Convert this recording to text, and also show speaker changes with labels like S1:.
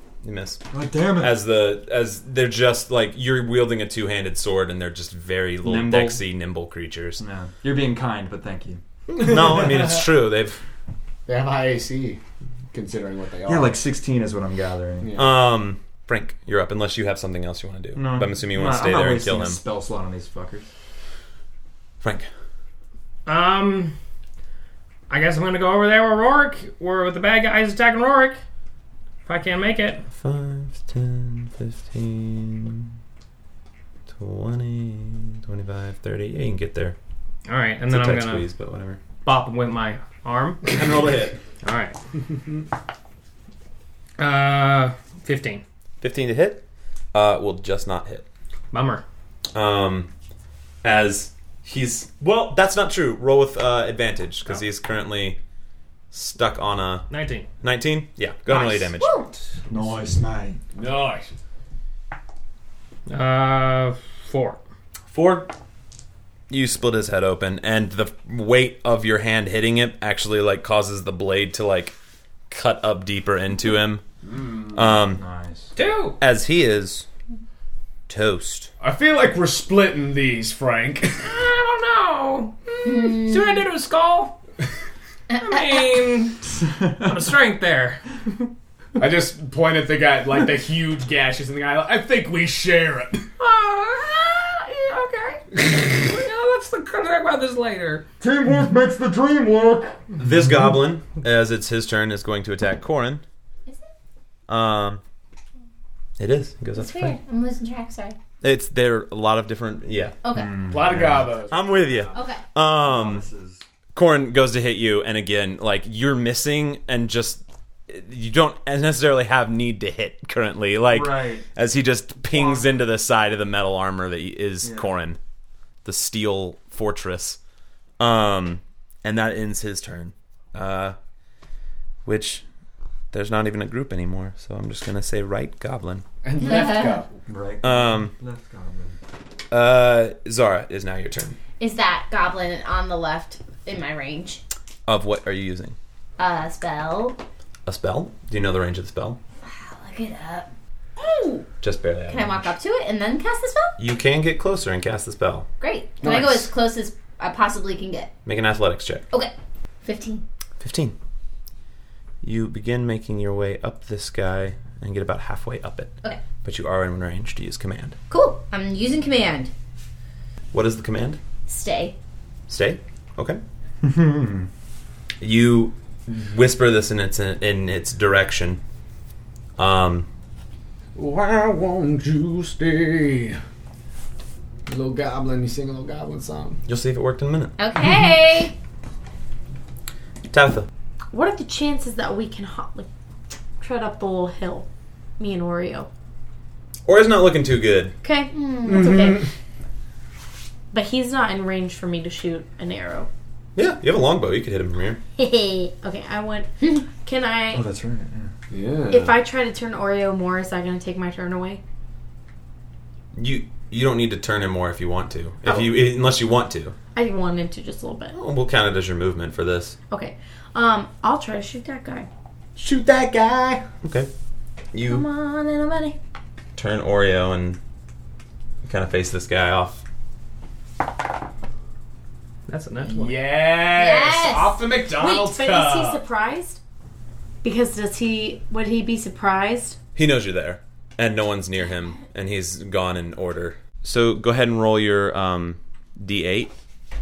S1: You miss.
S2: God damn it.
S1: As the as they're just like you're wielding a two handed sword and they're just very little
S2: Nimble.
S1: dexy, nimble creatures.
S2: No. You're being kind, but thank you.
S1: no, I mean it's true. They've
S3: They have high AC, considering what they are.
S2: Yeah, like 16 is what I'm gathering.
S1: um Frank, you're up unless you have something else you want to do.
S2: No.
S1: But I'm assuming you want
S2: I'm
S1: to stay
S2: not- I'm not
S1: there and
S2: wasting
S1: kill
S2: a
S1: him.
S2: spell slot on these fuckers.
S1: Frank.
S4: Um, I guess I'm gonna go over there where Rorik, where the bad guy is attacking Rorik. If I can't make it,
S1: 5, 10, 15, 20, 25, 30. Yeah, you can get there.
S4: all right, and
S1: It's
S4: then
S1: a
S4: I'm
S1: tight
S4: gonna
S1: squeeze, but whatever.
S4: bop him with my arm
S1: And roll to hit.
S4: All right, uh, fifteen.
S1: 15 to hit uh, will just not hit.
S4: Bummer.
S1: Um, as he's well, that's not true. Roll with uh, advantage because he's currently stuck on a
S4: 19.
S1: 19. Yeah, go ahead and roll your damage.
S5: Nice, mate.
S4: Nice. Uh, four.
S1: Four. You split his head open, and the weight of your hand hitting it actually like causes the blade to like cut up deeper into him.
S3: Mm,
S1: um,
S2: nice.
S4: Two.
S1: As he is toast.
S3: I feel like we're splitting these, Frank.
S4: I don't know. Hmm. See what I did with skull. I mean, I'm a strength there.
S3: I just point at the guy, like the huge gashes in the guy. Like, I think we share it.
S4: Oh, Uh, yeah, okay. Well, let's talk about this later.
S2: Teamwork makes the dream work.
S1: This goblin, as it's his turn, is going to attack Corin. Is it? Um, it is. He goes
S6: It's
S1: after
S6: fair.
S1: Frank.
S6: I'm losing track, sorry.
S1: It's there are a lot of different. Yeah.
S6: Okay.
S3: A lot of gobos.
S1: I'm with you.
S6: Okay.
S1: Um, Corn goes to hit you, and again, like you're missing, and just you don't necessarily have need to hit currently. Like
S7: Right.
S1: as he just pings into the side of the metal armor that is Corrin, the steel fortress. Um, and that ends his turn. Uh, which there's not even a group anymore, so I'm just gonna say right goblin
S3: And left goblin.
S7: Right.
S1: Um,
S7: Left goblin.
S1: Uh, Zara is now your turn.
S6: Is that goblin on the left in my range?
S1: Of what are you using?
S6: Uh, spell.
S1: A spell? Do you know the range of the spell?
S6: Look it up. Ooh!
S1: Just barely. out of
S6: Can I
S1: range.
S6: walk up to it and then cast the spell?
S1: You can get closer and cast the spell.
S6: Great. Can I go
S1: Nice.
S6: as close as I possibly can get?
S1: Make an athletics check.
S6: Okay. 15.
S1: 15. You begin making your way up this guy and get about halfway up it.
S6: Okay.
S1: But you are in range to use command.
S6: Cool. I'm using command.
S1: What is the command?
S6: Stay.
S1: Stay. Okay. you whisper this in its in its direction. Um,
S3: Why won't you stay? Little Goblin, you sing a little Goblin song.
S1: you'll see if it worked in a minute.
S6: Okay.
S1: Tabitha.
S8: What are the chances that we can hop, like, tread up the little hill? Me and Oreo.
S1: Ora's not looking too good.
S8: Okay, that's okay. But he's not in range for me to shoot an arrow.
S1: Yeah, you have a longbow. You could hit him from here.
S8: okay, I want. Can
S2: Oh,
S8: I?
S1: right. Yeah.
S8: If I try to turn Oreo more, is that going to take my turn away?
S1: you you don't need to turn him more if you want to. If you unless you want to.
S8: I wanted to just a little bit.
S1: We'll count it as your movement for this.
S8: Okay, um, I'll try to shoot that guy.
S3: Shoot that guy.
S1: Okay. You
S8: Come on, anybody?
S1: turn Oreo and kind of face this guy off.
S4: That's a natural.
S3: Yes.
S8: Yes!
S3: Off the
S8: Wait,
S3: McDonald's
S8: but
S3: cup.
S8: is he surprised? Because does he? Would he be surprised?
S1: He knows you're there, and no one's near him, and he's gone in order. So go ahead and roll your um, d8.